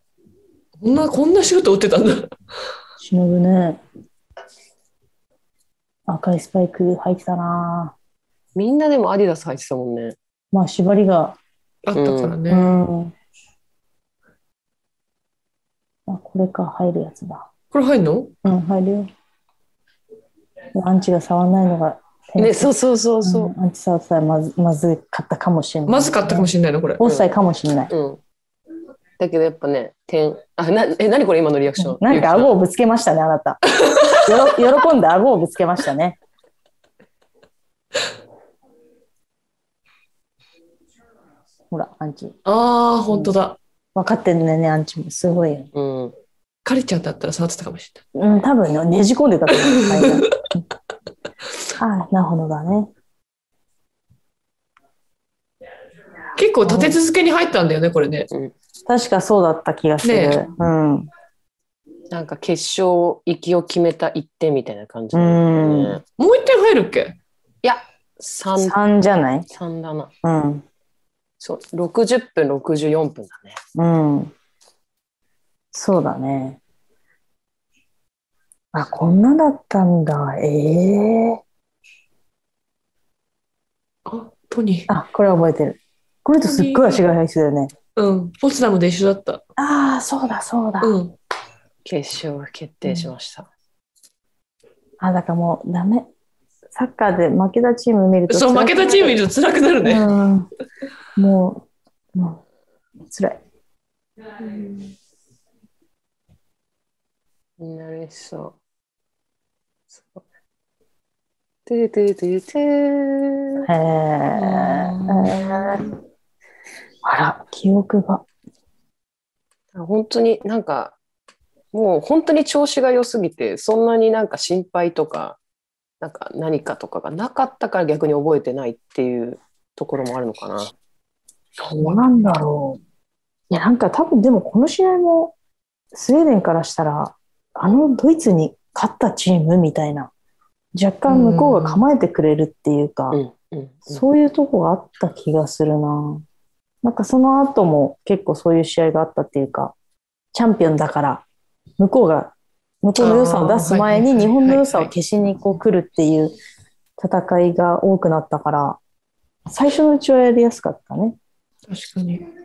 こんな、こんなシュート打ってたんだ。しのぶね。赤いスパイク履いてたなみんなでもアディダス履いてたもんね。まあ、縛りが。あったからうね。ん。あ、これか、入るやつだ。これ入んの？うん、入るよ。アンチが触んないのが。ね、そうそうそうそう。うんアンチ触ってたらまずまずかったかもしれない。まずかったかもしれないの、これ。オフサイかもしれない。うん。だけどやっぱね、点、あ、な、え、何これ今のリアクション？なんか顎をぶつけましたね、あなた。よろ 喜んで顎をぶつけましたね。ほら、アンチ。ああ、本当だ。分かってんねね、アンチも。すごいよ。うん。カリちゃんだったら触ってたかもしれうん、多分ねねじ込んでたと思う。ああ、なるほどだね。結構立て続けに入ったんだよね、これね。確かそうだった気がする。ねうん。なんか決勝行きを決めた1点みたいな感じ。もう一点入るっけ？いや、3、3じゃない？3だな。うん。そう、60分、64分だね。うん。そうだね。あ、こんなだったんだ。ええあ、トニー。あ、これ覚えてる。これとすっごい足が速い人だよね。うん。ポツダムで一緒だった。ああ、そうだ、そうだ。うん。決勝決定しました。あ、だからもうダメ。サッカーで負けたチーム見るとそう、負けたチームいるると辛くなるね。うん。もう、もう、辛い。みんな嬉しそう。そう。ててててへえ。あら、記憶が。本当になんか、もう本当に調子が良すぎて、そんなになんか心配とか、なんか何かとかがなかったから逆に覚えてないっていうところもあるのかな。どうなんだろう。いや、なんか多分でもこの試合も、スウェーデンからしたら、あのドイツに勝ったチームみたいな、若干向こうが構えてくれるっていうか、うんうんそういうとこがあった気がするな。なんかその後も結構そういう試合があったっていうか、チャンピオンだから、向こうが、向こうの良さを出す前に日本の良さを消しにこう来るっていう戦いが多くなったから、最初のうちはやりやすかったね。確かに。